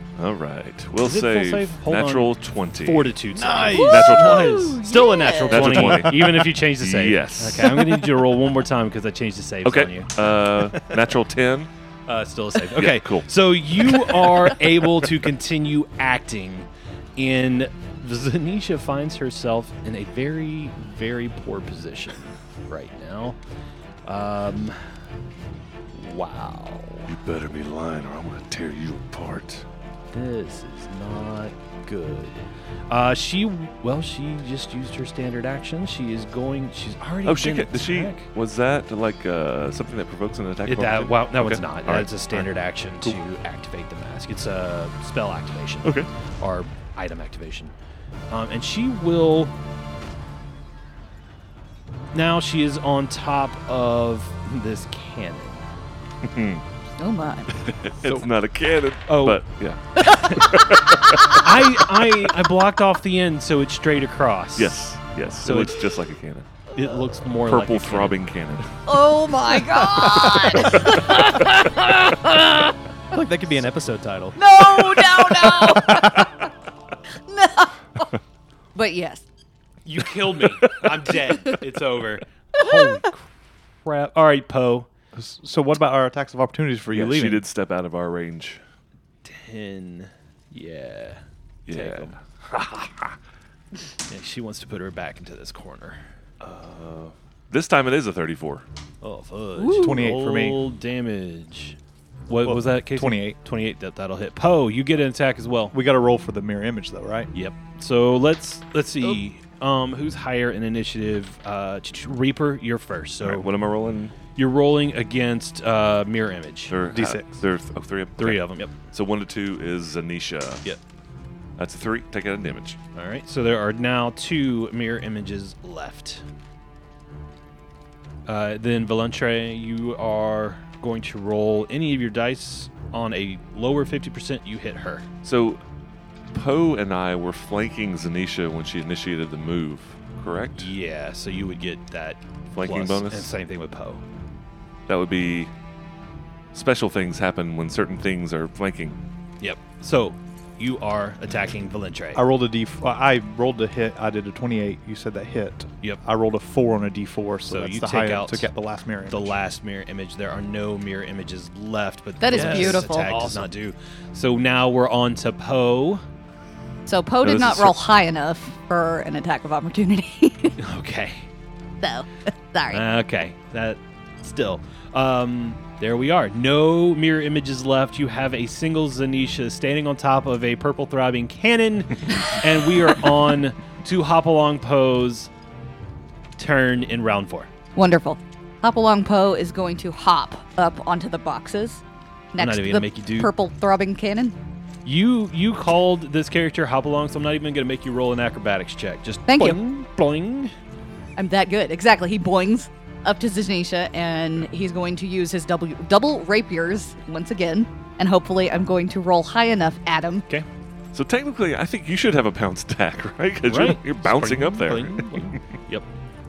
All right. We'll Is it full save, save? Hold on. natural 20. fortitude save. Natural 20. still a natural Natural 20, 20. even if you change the save Yes. okay i'm gonna need you to roll one more time because i changed the saves on Okay. you Uh, natural 10. Uh, still a save. Okay, cool. So you are able to continue acting. In Zanisha finds herself in a very, very poor position right now. Um, wow, You better be lying or I'm going to tear you apart. this is not good. Uh, she, well, she just used her standard action. She is going. She's already. Oh, she, been ca- did she attacked. was that like uh, something that provokes an attack? It, of that, wow, that Okay. one's not. All right. That's a standard action to activate the mask. It's a spell activation. Okay. Or item activation. Um, and she will. Now she is on top of this cannon. Oh my. It's not a cannon. Oh. but yeah, I, I I blocked off the end so it's straight across. yes, yes. So it looks it's- just like a cannon. It looks more Purple like a cannon. throbbing cannon. Oh my god! I feel like that could be an episode title. No! No! No! no! But yes. You killed me. I'm dead. It's over. Holy crap. All right, Poe. So what about our attacks of opportunities for you Yeah, leaving? she did step out of our range. 10. Yeah. Take Yeah. 'em. Yeah, she wants to put her back into this corner. This time it is a 34. Oh, fudge. 28 for me. Roll damage. What Well, was that, Casey? 28. 28, that, that'll hit. Poe, you get an attack as well. We got to roll for the mirror image though, right? Yep. So let's let's see. Um, who's higher in initiative? Uh, ch- ch- Reaper, you're first. So All right, what am I rolling? you're rolling against uh, mirror image. There, D6. There, oh, three of them. Three of them. Yep. So one to two is Zanisha. Yep. That's a three. Take out a damage. All right. So there are now two mirror images left. Uh, then Valentre, you are going to roll any of your dice on a lower 50%. You hit her. So Poe and I were flanking Zanisha when she initiated the move, correct? Yeah, so you would get that Flanking plus, bonus? And same thing with Poe. That would be special things happen when certain things are flanking. Yep. So you are attacking Valentre. I rolled a D. f- I rolled a hit. I did a 28. You said that hit. Yep. I rolled a four on a D4, so, So that's you the take high out took out the last mirror. the image. last mirror image. There are no mirror images left, but That is this beautiful. Attack does not do. So now we're on to Poe. So Poe this did not is roll cer- high enough for an attack of opportunity. Okay. so, sorry. Okay. That still. Um there we are. No mirror images left. You have a single Zanisha standing on top of a purple throbbing cannon, and we are on to Hopalong Poe's turn in round four. Wonderful. Hopalong Poe is going to hop up onto the boxes not next even to gonna the make you do- purple throbbing cannon. You you called this character Hopalong, so I'm not even gonna make you roll an acrobatics check. Just Thank you. boing, boing. I'm that good. Exactly. He boings up to Zanisha and he's going to use his double, double rapiers once again. And hopefully, I'm going to roll high enough at him. Okay. So technically, I think you should have a bounce attack, right? Because Right. you're, you're bouncing up there. Bling, bling. yep.